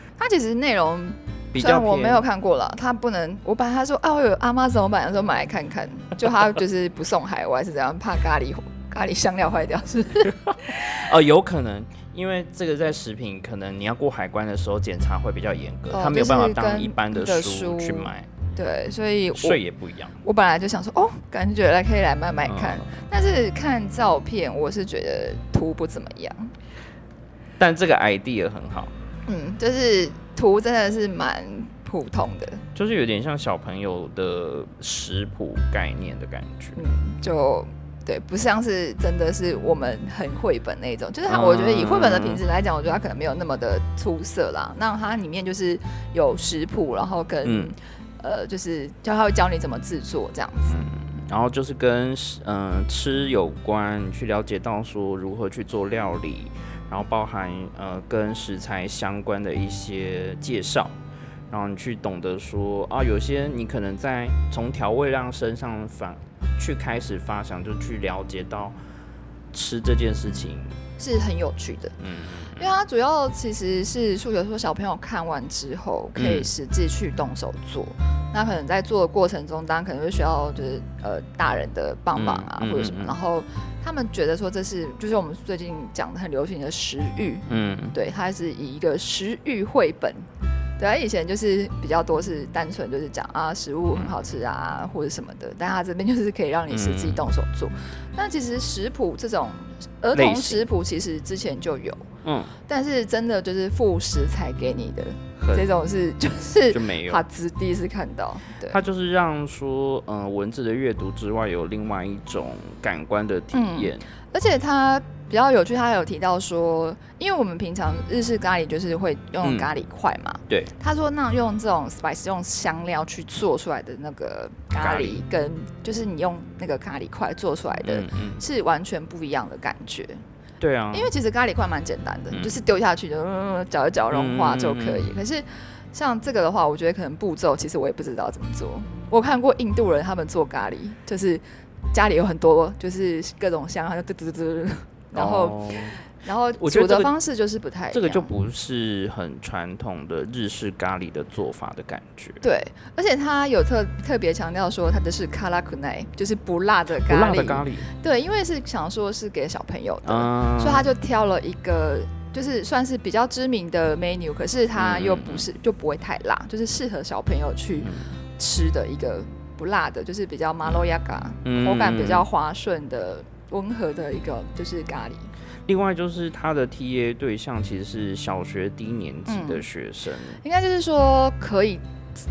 它其实内容比较我没有看过了，它不能。我本来他说啊，我有阿妈怎么买的时候买来看看，就他就是不送海外是怎样，怕咖喱咖喱香料坏掉是？哦，有可能，因为这个在食品可能你要过海关的时候检查会比较严格，他没有办法当一般的书去买。对，所以税也不一样。我本来就想说，哦，感觉来可以来买买看，但是看照片，我是觉得图不怎么样。但这个 idea 很好。嗯，就是图真的是蛮普通的，就是有点像小朋友的食谱概念的感觉。嗯，就对，不像是真的是我们很绘本那种。就是它我觉得以绘本的品质来讲，我觉得它可能没有那么的出色啦。那它里面就是有食谱，然后跟。呃，就是教他会教你怎么制作这样子，然后就是跟嗯吃有关，你去了解到说如何去做料理，然后包含呃跟食材相关的一些介绍，然后你去懂得说啊，有些你可能在从调味料身上反去开始发想，就去了解到吃这件事情。是很有趣的，嗯。因为它主要其实是数学说小朋友看完之后可以实际去动手做，那可能在做的过程中，当然可能会需要就是呃大人的帮忙啊或者什么，然后他们觉得说这是就是我们最近讲的很流行的食欲，嗯，对，它是以一个食欲绘本。对啊，以前就是比较多是单纯就是讲啊食物很好吃啊或者什么的，但他这边就是可以让你实际动手做。那其实食谱这种儿童食谱其实之前就有，嗯，但是真的就是副食材给你的这种是就是就没有，他只第一次看到，对，他就是让说嗯文字的阅读之外有另外一种感官的体验，而且他。比较有趣，他有提到说，因为我们平常日式咖喱就是会用咖喱块嘛。对。他说，那用这种 spice 用香料去做出来的那个咖喱，跟就是你用那个咖喱块做出来的，是完全不一样的感觉。对啊，因为其实咖喱块蛮简单的，就是丢下去就搅一搅融化就可以。可是像这个的话，我觉得可能步骤其实我也不知道怎么做。我看过印度人他们做咖喱，就是家里有很多就是各种香，他就嘟嘟嘟嘟，然后。然后煮的方式就是不太，这个就不是很传统的日式咖喱的做法的感觉。对，而且他有特特别强调说他的是卡拉库奈，就是不辣的咖喱。不辣的咖喱。对，因为是想说是给小朋友的，所以他就挑了一个就是算是比较知名的 menu，可是它又不是就不会太辣，就是适合小朋友去吃的一个不辣的，就是比较马洛亚嘎，口感比较滑顺的温和的一个就是咖喱。另外就是他的 T A 对象其实是小学低年级的学生，应该就是说可以